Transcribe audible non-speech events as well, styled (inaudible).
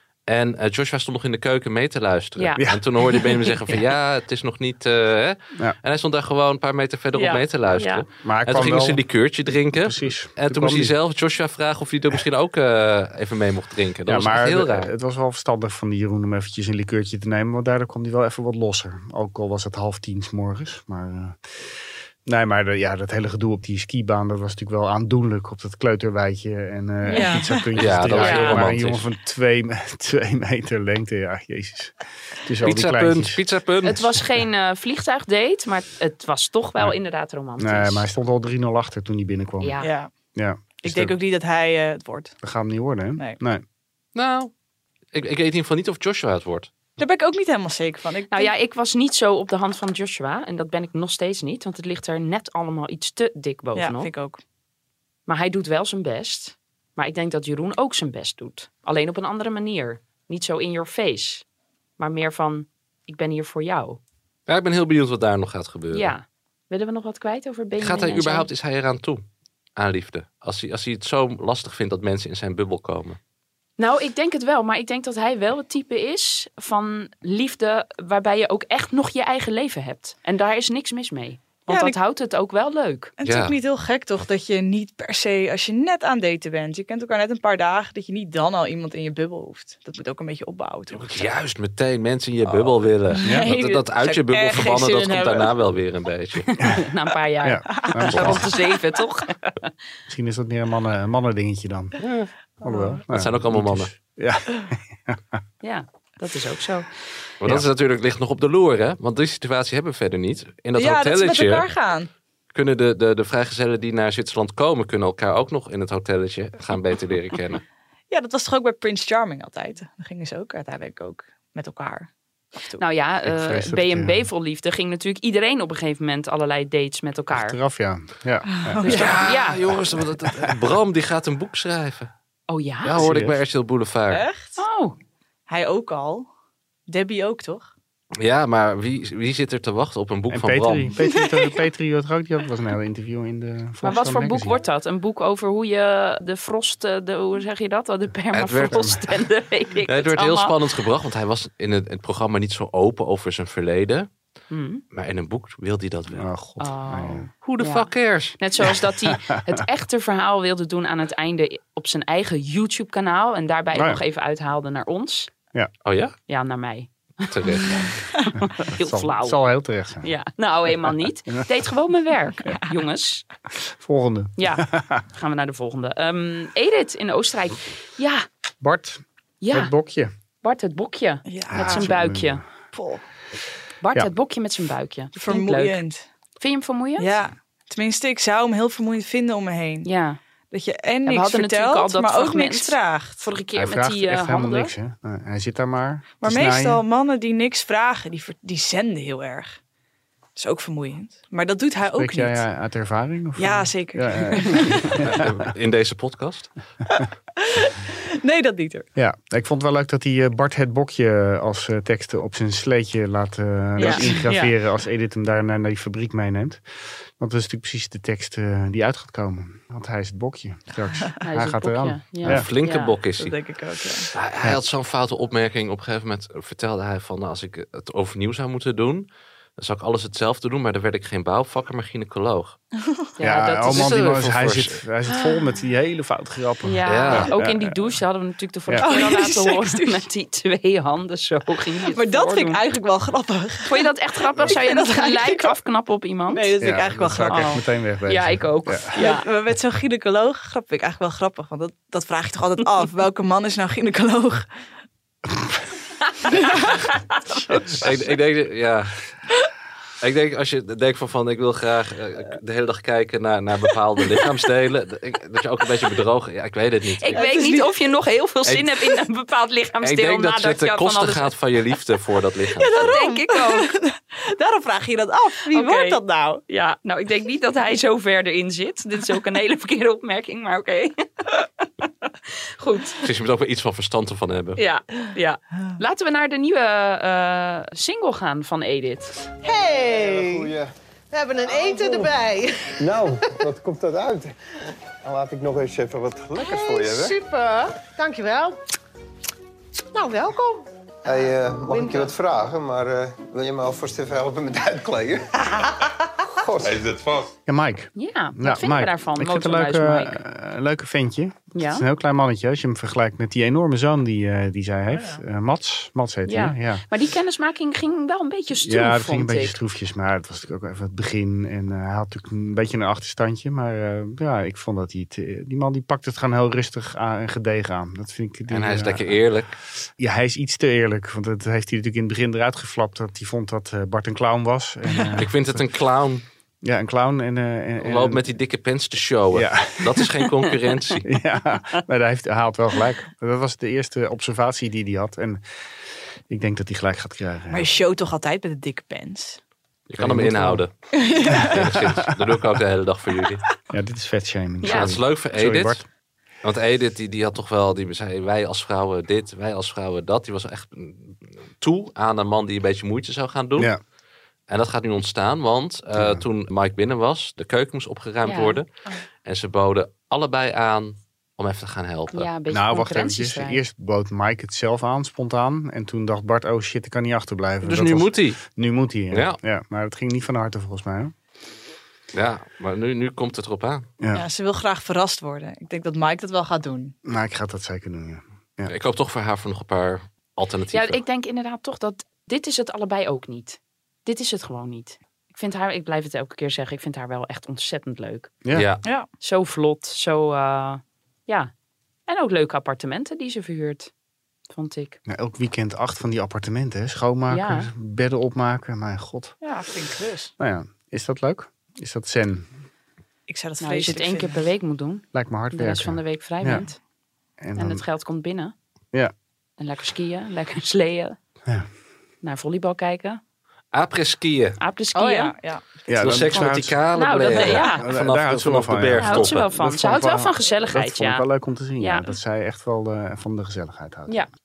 En eh, Joshua stond nog in de keuken mee te luisteren. Ja. Ja. En toen hoorde je Benjamin (laughs) zeggen van ja, het is nog niet... eh, hè. En hij stond daar gewoon een paar meter verderop Ja. mee te luisteren. Ja. Maar hij En kwam toen gingen wel... ze een likeurtje drinken. Precies. En toen, kwam moest hij die. zelf Joshua vragen of hij er misschien ook eh, even mee mocht drinken. Dat was echt heel de- eh, raar. het was wel verstandig van die Jeroen om eventjes een likeurtje te nemen. Want daardoor kwam hij wel even wat losser. Ook al was het half tien 's morgens. Maar, eh, nee, maar de- ja, dat hele gedoe op die skibaan, dat was natuurlijk wel aandoenlijk. Op dat kleuterwijtje en eh Ja. ja. pizzapuntjes Ja, dat erin. was heel Maar een romantisch. jongen van twee, me- (laughs) twee meter lengte, ja, jezus. Het is al die Pizza punt, kleintjes. pizza punt. Het was geen eh, vliegtuigdate, maar het was toch wel Nee. inderdaad romantisch. Nee, maar hij stond al 3-0 achter toen hij binnenkwam. Ja. Ja, Ja, ik Dus denk dat- ook niet dat hij eh, het wordt. Dat gaat hem niet worden, hè? Nee. Nou, ik, ik weet in ieder geval niet of Joshua het wordt. Daar ben ik ook niet helemaal zeker van. Ik Nou denk- ja, ik was niet zo op de hand van Joshua. En dat ben ik nog steeds niet, want het ligt er net allemaal iets te dik ja, bovenop. vind ik ook. Maar hij doet wel zijn best. Maar ik denk dat Jeroen ook zijn best doet. Alleen op een andere manier. Niet zo in your face. Maar meer van, ik ben hier voor jou. Ja, ik ben heel benieuwd wat daar nog gaat gebeuren. Ja. Willen we nog wat kwijt over Benjamin? Gaat hij en zijn- überhaupt, is hij eraan toe? Aan liefde. Als hij, als hij het zo lastig vindt dat mensen in zijn bubbel komen. Nou, ik denk het wel. Maar ik denk dat hij wel het type is van liefde... waarbij je ook echt nog je eigen leven hebt. En daar is niks mis mee. Want en dat ik- houdt het ook wel leuk. En het Ja. is ook niet heel gek toch dat je niet per se, als je net aan het daten bent, je kent elkaar net een paar dagen, dat je niet dan al iemand in je bubbel hoeft. Dat moet ook een beetje opbouwen Je toch? moet juist meteen mensen Oh. in je bubbel willen. dat, dat uit je bubbel echt geen verbannen, zin dat in komt hebben. daarna wel weer een (laughs) beetje. Na een paar jaar. Ja. Nou, (laughs) Zo Rond de zeven, toch? misschien is dat meer een mannen, een mannen dingetje dan. Alhoewel, nou ja, Dat zijn ook allemaal dat mannen. is- Ja, Ja, dat is ook zo. Maar dat is natuurlijk, ligt nog op de loer, hè? Want die situatie hebben we verder niet. In dat ja, dat ze met hotelletje elkaar gaan. kunnen de, de, de vrijgezellen die naar Zwitserland komen... kunnen elkaar ook nog in het hotelletje gaan beter leren kennen. (laughs) Ja, dat was toch ook bij Prince Charming altijd. Dan gingen ze ook uiteindelijk ook met elkaar. af en toe. Nou ja, Ik eh, vrees dat, B&B ja. vol liefde ging natuurlijk iedereen op een gegeven moment allerlei dates met elkaar. achteraf ja. ja. ja. Dus Ja, dat- ja. jongens. want het- het- Bram, die gaat een boek schrijven. Oh ja? Ja, hoorde ik serieus? bij RTL Boulevard. Echt? Oh, Hij ook al. Debbie ook toch? Ja, maar wie, wie zit er te wachten op een boek En van Petri, Bram? Petri, Petri, Petri had er ook, die had, was een hele interview in de Volkskrant maar wat voor boek magazine. wordt dat? Een boek over hoe je de frost, eh, de, hoe zeg je dat? De permafrost en de weet ik Ja, het werd heel allemaal. spannend gebracht, want hij was in het, het programma niet zo open over zijn verleden. Hmm. Maar in een boek wil hij dat wel. Oh god. Oh. Ah, ja. Who the Ja. fuck cares? Net zoals dat hij (laughs) het echte verhaal wilde doen aan het einde op zijn eigen YouTube-kanaal. En daarbij Nou ja. nog even uithaalde naar ons. Oh ja? Ja, naar mij. Terecht. Heel zal, flauw. zal heel terecht zijn. Ja, nou helemaal (laughs) niet. Ik deed gewoon mijn werk, jongens. Volgende. (laughs) Ja, gaan we naar de volgende. Ehm, Edith in Oostenrijk. Ja, Bart, ja. het bokje. Bart het bokje Ja, met zijn buikje. poh, Bart Ja. het bokje met zijn buikje. Vind je het leuk? vermoeiend. Vind je hem vermoeiend? Ja, tenminste, ik zou hem heel vermoeiend vinden om me heen. Ja. Dat je en we niks hadden natuurlijk vertelt, al dat maar fragment. ook niks vraagt. Vorige keer Hij met vraagt die eh, echt helemaal handen. niks. Hè? Nee, hij zit daar maar. Maar te snijden. meestal mannen die niks vragen, die, ver- die zenden heel erg. Dat is ook vermoeiend. Maar dat doet hij ook Spreek niet. jij Ja, eh, uit ervaring? Of zeker. Ja, eh, ja, ja. Eh, In deze podcast? Nee, dat niet er. Ja, ik vond het wel leuk dat hij eh, Bart het Bokje als eh, teksten op zijn sleetje laat, eh, laat ingraveren. Als Edith hem daarna naar die fabriek meeneemt. Want dat is natuurlijk precies de tekst eh, die uit gaat komen. Want hij is het bokje straks. Hij hij is het gaat bokje. eraan. Ja. Een flinke Ja. bok is Dat hij. denk ik ook, ja. Hij, hij had zo'n foute opmerking. Op een gegeven moment vertelde hij van... Nou, als ik het overnieuw zou moeten doen... dan zou ik alles hetzelfde doen... maar dan werd ik geen bouwvakker, maar gynaecoloog. Ja, dat is- oh is man, die er man is- voor hij, voor- zit, hij zit vol met die hele foute grappen. Ja, Ja. ook in die douche hadden we natuurlijk de vorige Ja. keer al Oh, ja, die laten horen. (laughs) seksdouche. Met die twee handen zo ging hij het Maar dat vind voordoen. ik eigenlijk wel grappig. Vond je dat echt grappig? Of Ik zou je vind dat dat gelijk eigenlijk wel- afknappen op iemand? Nee, dat vind Ja, ik eigenlijk wel dat zou grappig. ik echt meteen wegwezen. ja, ik ook. Ja. Ja. Met, met zo'n gynaecoloog grap vind ik eigenlijk wel grappig. Want dat, dat vraag je toch altijd af. Welke man is nou gynaecoloog? ik, ik denk... Ja... Ik denk, als je denkt van, van ik wil graag eh, de hele dag kijken naar, naar bepaalde lichaamsdelen, dat ik- dat je ook een beetje bedrogen... Ja, ik weet het niet. Ik het weet is niet, niet- of je nog heel veel zin Ik- hebt in een bepaald lichaamsdeel. Ik denk dat nadat het ten je van koste alles... gaat van je liefde voor dat (laughs) lichaam. Dat denk ik ook. Daarom vraag je dat af. Wie Oké. wordt dat nou? Ja, nou, ik denk niet dat hij zo ver erin zit. Dit is ook een hele verkeerde opmerking, maar oké. (laughs) Goed, Precies, Dus je moet ook wel iets van verstand ervan hebben. ja, ja. Laten we naar de nieuwe eh, single gaan van Edith. Hey, Goeie. we hebben een eten erbij. Nou, wat komt dat uit? Dan laat ik nog eens even wat lekkers voor je hebben. Super, dankjewel. Nou, welkom. Hey, eh, mag ik je wat vragen, maar eh, wil je me alvast even helpen met (laughs) uitkleden? God. Hij zit vast. Ja, Mike. Ja, wat vinden Nou, Mike, we daarvan? Ik vind het een Motorhuis leuke, Mike? eh, leuke ventje. Het is een Ja. heel klein mannetje als je hem vergelijkt met die enorme zoon die, eh, die zij heeft. Eh, Mats. Mats heet Oh, Ja. hij. hè? Ja. Maar die kennismaking ging wel een beetje stroef, ja, dat vond ging een beetje ik. stroefjes, maar het was natuurlijk ook even het begin. En eh, hij had natuurlijk een beetje een achterstandje. Maar eh, ja, ik vond dat hij het, eh, die man die pakt het gewoon heel rustig aan en gedegen aan. Dat vind ik. die- En hij is ja. lekker eerlijk. Ja, hij is iets te eerlijk. Want dat heeft hij natuurlijk in het begin eruit geflapt. Dat hij vond dat eh, Bart een clown (laughs) was. En, eh, Ik vind het een clown. ja, een clown. En, eh, en, en- Loopt met die dikke pens te showen. Ja. (laughs) Dat is geen concurrentie. Ja, maar daar heeft, hij haalt wel gelijk. Dat was de eerste observatie die hij had. En ik denk dat hij gelijk gaat krijgen. Maar je show toch altijd met een dikke pens? Je kan hem inhouden. (laughs) Enigszins. Dat doe ik ook de hele dag voor jullie. Ja, dit is vetshaming. Ja, shaming. het is leuk voor Sorry, Edith. Bart. Want Edith die, die had toch wel, die zei wij als vrouwen dit, wij als vrouwen dat. Die was echt mm, toe aan een man die een beetje moeite zou gaan doen. Ja, En dat gaat nu ontstaan, want eh, Ja. toen Mike binnen was, de keuken moest opgeruimd Ja. Oh. worden. En ze boden allebei aan om even te gaan helpen. Ja, een beetje nou wacht concurrentie eventjes. strijd. Eerst bood Mike het zelf aan, spontaan. En toen dacht Bart, oh shit, ik kan niet achterblijven. Dus Dat nu was- moet hij. Nu moet hij, ja. Ja. Ja. Maar het ging niet van harte volgens mij. Hoor. Ja, maar nu, nu komt het erop aan. Ja. Ja, ze wil graag verrast worden. Ik denk dat Mike dat wel gaat doen. Maar Nou, ik ga dat zeker doen, ja. Ja. Ik hoop toch voor haar voor nog een paar Ja, alternatieven. ik denk inderdaad toch dat dit is het allebei ook niet. Dit is het gewoon niet. Ik vind haar, ik blijf het elke keer zeggen, ik vind haar wel echt ontzettend leuk. Ja. Ja. Ja. Zo vlot, zo eh, ja. En ook leuke appartementen die ze verhuurt, vond ik. Nou, elk weekend acht van die appartementen. Hè? Schoonmaken, Ja. bedden opmaken. Mijn god. Ja, flink klus. Nou ja, is dat leuk? Is dat zen? Ik zou dat Nou, als je het vreselijk één keer per week moet doen, Lijkt me hard de rest van de werken. week vrij Ja. bent En en dan- het geld komt binnen. Ja. En lekker skiën, (laughs) lekker sleeën. Ja. Naar volleybal kijken, Après-skiën. apres-skiën. Oh ja, ja. ja, Nog dan- seks met houdt- die kale Nou, dat- blaren. ja. Daar Vanaf, houdt ze wel vanaf de van, ja. Daar houdt ze bergtoppen. wel van. Dat Ze vond houdt ik wel wel- van Dat gezelligheid, vond ik ja. wel leuk om te zien. Ja. Ja. Dat zij echt wel eh, van de gezelligheid houdt. Ja.